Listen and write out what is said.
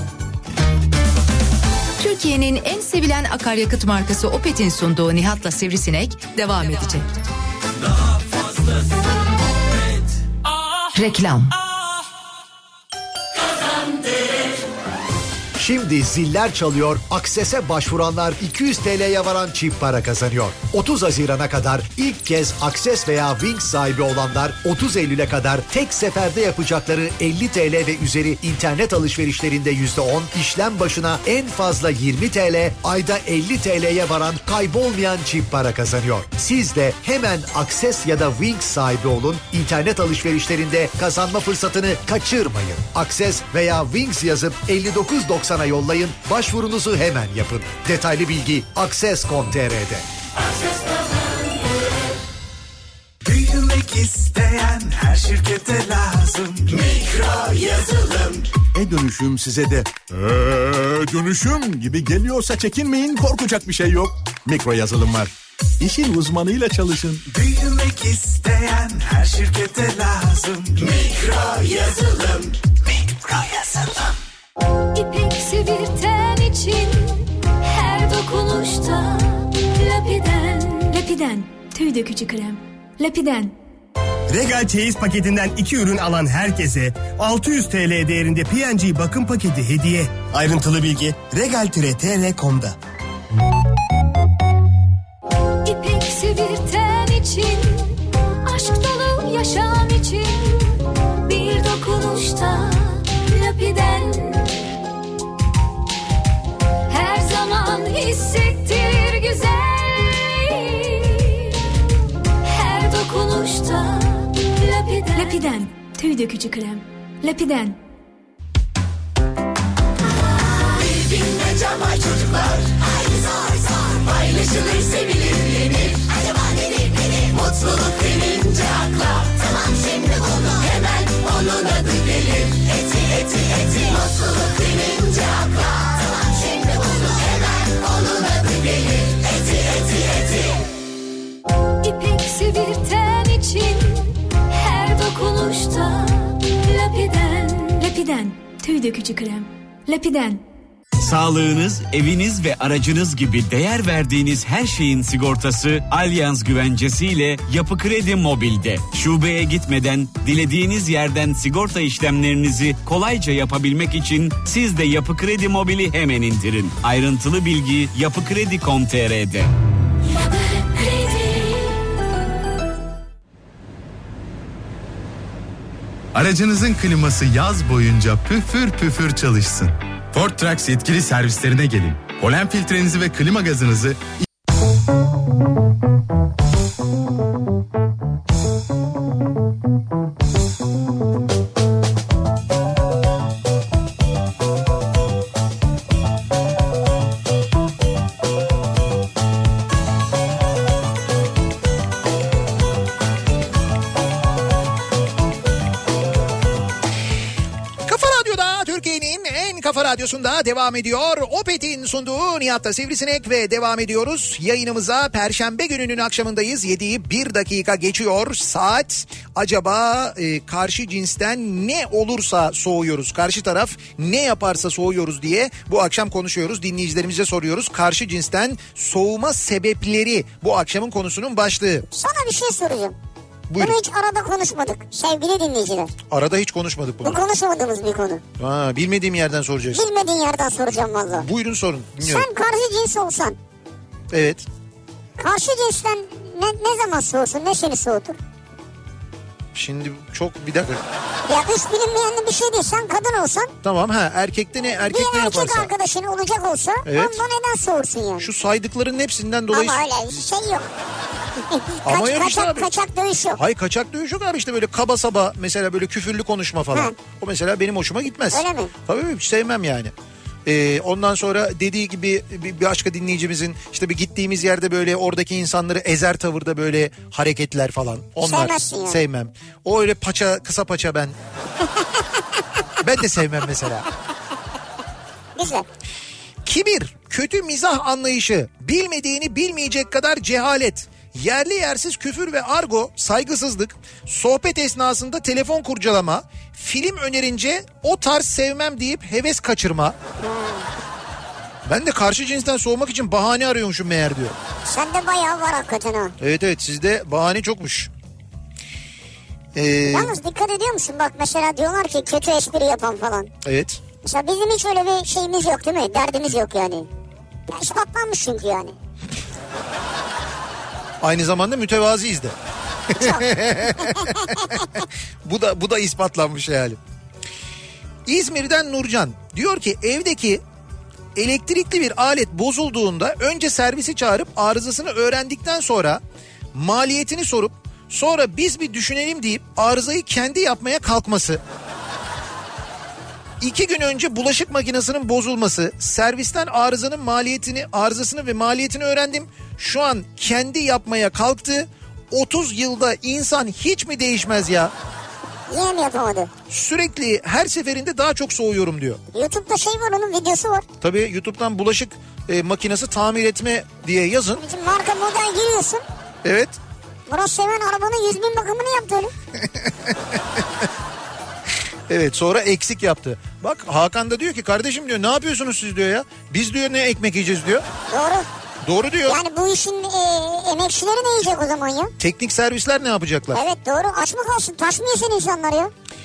Türkiye'nin en sevilen akaryakıt markası Opet'in sunduğu Nihat'la Sivrisinek devam edecek. Reklam. Şimdi ziller çalıyor, Akses'e başvuranlar 200 TL'ye varan çift para kazanıyor. 30 Haziran'a kadar ilk kez Akses veya Wings sahibi olanlar 30 Eylül'e kadar tek seferde yapacakları 50 TL ve üzeri internet alışverişlerinde %10, işlem başına en fazla 20 TL, ayda 50 TL'ye varan kaybolmayan çift para kazanıyor. Siz de hemen Akses ya da Wings sahibi olun, internet alışverişlerinde kazanma fırsatını kaçırmayın. Akses veya Wings yazıp 59.90'a yollayın, başvurunuzu hemen yapın. Detaylı bilgi akses.com.tr'de. Büyümek isteyen her şirkete lazım. Mikro yazılım. E-dönüşüm size de "Ee, dönüşüm gibi geliyorsa çekinmeyin korkacak bir şey yok. Mikro yazılım var. İşin uzmanıyla çalışın. Büyümek isteyen her şirkete lazım. Mikro yazılım. Mikro yazılım. İpek sevirten için her dokunuşta Lapiden Lapiden tüy dökücü krem Lapiden Regal çeyiz paketinden 2 ürün alan herkese 600 TL değerinde PNG bakım paketi hediye. Ayrıntılı bilgi regal-tr.com'da. İpek sevirten için aşk dolu yaşam için bir dokunuşta Lapiden her zaman hissettir güzelliği her dokunuşta Lapiden Lapiden tüy dökücü krem Lapiden İpek sevirten için her dokunuşta Lapiden Lapiden tüy dökücü krem Lapiden Sağlığınız, eviniz ve aracınız gibi değer verdiğiniz her şeyin sigortası Allianz Güvencesi ile Yapı Kredi Mobil'de. Şubeye gitmeden dilediğiniz yerden sigorta işlemlerinizi kolayca yapabilmek için siz de Yapı Kredi Mobil'i hemen indirin. Ayrıntılı bilgi yapıkredi.com.tr'de. Kredi Aracınızın kliması yaz boyunca püfür püfür çalışsın. Ford Trucks yetkili servislerine gelin. Polen filtrenizi ve klima gazınızı Kafa Radyo'da Türkiye'nin en Kafa Radyosu'nda devam ediyor. Opet'in sunduğu Nihat'ta Sivrisinek ve devam ediyoruz. Yayınımıza Perşembe gününün akşamındayız. 7'yi bir dakika geçiyor. Saat acaba e, karşı cinsten ne olursa soğuyoruz. Karşı taraf ne yaparsa soğuyoruz diye bu akşam konuşuyoruz. Dinleyicilerimize soruyoruz. Karşı cinsten soğuma sebepleri bu akşamın konusunun başlığı. Sana bir şey soracağım. Buyurun. Bunu hiç arada konuşmadık sevgili dinleyiciler. Arada hiç konuşmadık Bu bunu. konuşmadığımız bir konu. Ha, bilmediğim yerden soracaksın. Bilmediğin yerden soracağım valla. Buyurun sorun. Dinliyorum. Sen karşı cins olsan Evet. karşı cinsten ne, ne zaman soğusun ne seni soğutur? Şimdi çok bir dakika. Ya üç bilinmeyenli bir şey değil sen kadın olsan Tamam ha erkekte ne erkek bir ne erkek yaparsa. arkadaşın olacak olsa Evet. ondan neden soğursun yani? Şu saydıkların hepsinden dolayı. Ama öyle şey yok. Ama Kaç- yok işte kaçak, abi. kaçak dövüş yok. Hay kaçak dövüş yok abi işte böyle kaba saba mesela böyle küfürlü konuşma falan. Ha. O mesela benim hoşuma gitmez. Öyle mi? Tabii hiç sevmem yani. Ee, ondan sonra dediği gibi bir bir başka dinleyicimizin işte bir gittiğimiz yerde böyle oradaki insanları ezer tavırda böyle hareketler falan. Onlar Sevmezsin yani. sevmem. O öyle paça kısa paça ben. ben de sevmem mesela. Güzel. Kibir, kötü mizah anlayışı, bilmediğini bilmeyecek kadar cehalet, yerli yersiz küfür ve argo, saygısızlık, sohbet esnasında telefon kurcalama, film önerince o tarz sevmem deyip heves kaçırma. Ben de karşı cinsten soğumak için bahane arıyormuşum meğer diyor. Sende bayağı var hakikaten ha. Evet evet sizde bahane çokmuş. Ee, Yalnız dikkat ediyor musun bak mesela diyorlar ki kötü espri yapan falan. evet. Mesela bizim hiç öyle bir şeyimiz yok değil mi? Derdimiz yok yani. Ya ispatlanmış çünkü yani. Aynı zamanda mütevaziyiz de. bu da bu da ispatlanmış yani. İzmir'den Nurcan diyor ki evdeki elektrikli bir alet bozulduğunda önce servisi çağırıp arızasını öğrendikten sonra maliyetini sorup sonra biz bir düşünelim deyip arızayı kendi yapmaya kalkması. İki gün önce bulaşık makinesinin bozulması, servisten arızanın maliyetini, arızasını ve maliyetini öğrendim. Şu an kendi yapmaya kalktı. 30 yılda insan hiç mi değişmez ya? Niye mi yapamadı? Sürekli her seferinde daha çok soğuyorum diyor. Youtube'da şey var onun videosu var. Tabii YouTube'dan bulaşık e, makinesi tamir etme diye yazın. Şimdi marka model giriyorsun. Evet. Murat Seven arabanın 100 bin bakımını yaptı öyle. Evet sonra eksik yaptı. Bak Hakan da diyor ki kardeşim diyor ne yapıyorsunuz siz diyor ya. Biz diyor ne ekmek yiyeceğiz diyor. Doğru. Doğru diyor. Yani bu işin e, emekçileri ne yiyecek o zaman ya? Teknik servisler ne yapacaklar? Evet doğru aç mı kalsın taş mı yesin insanlar ya?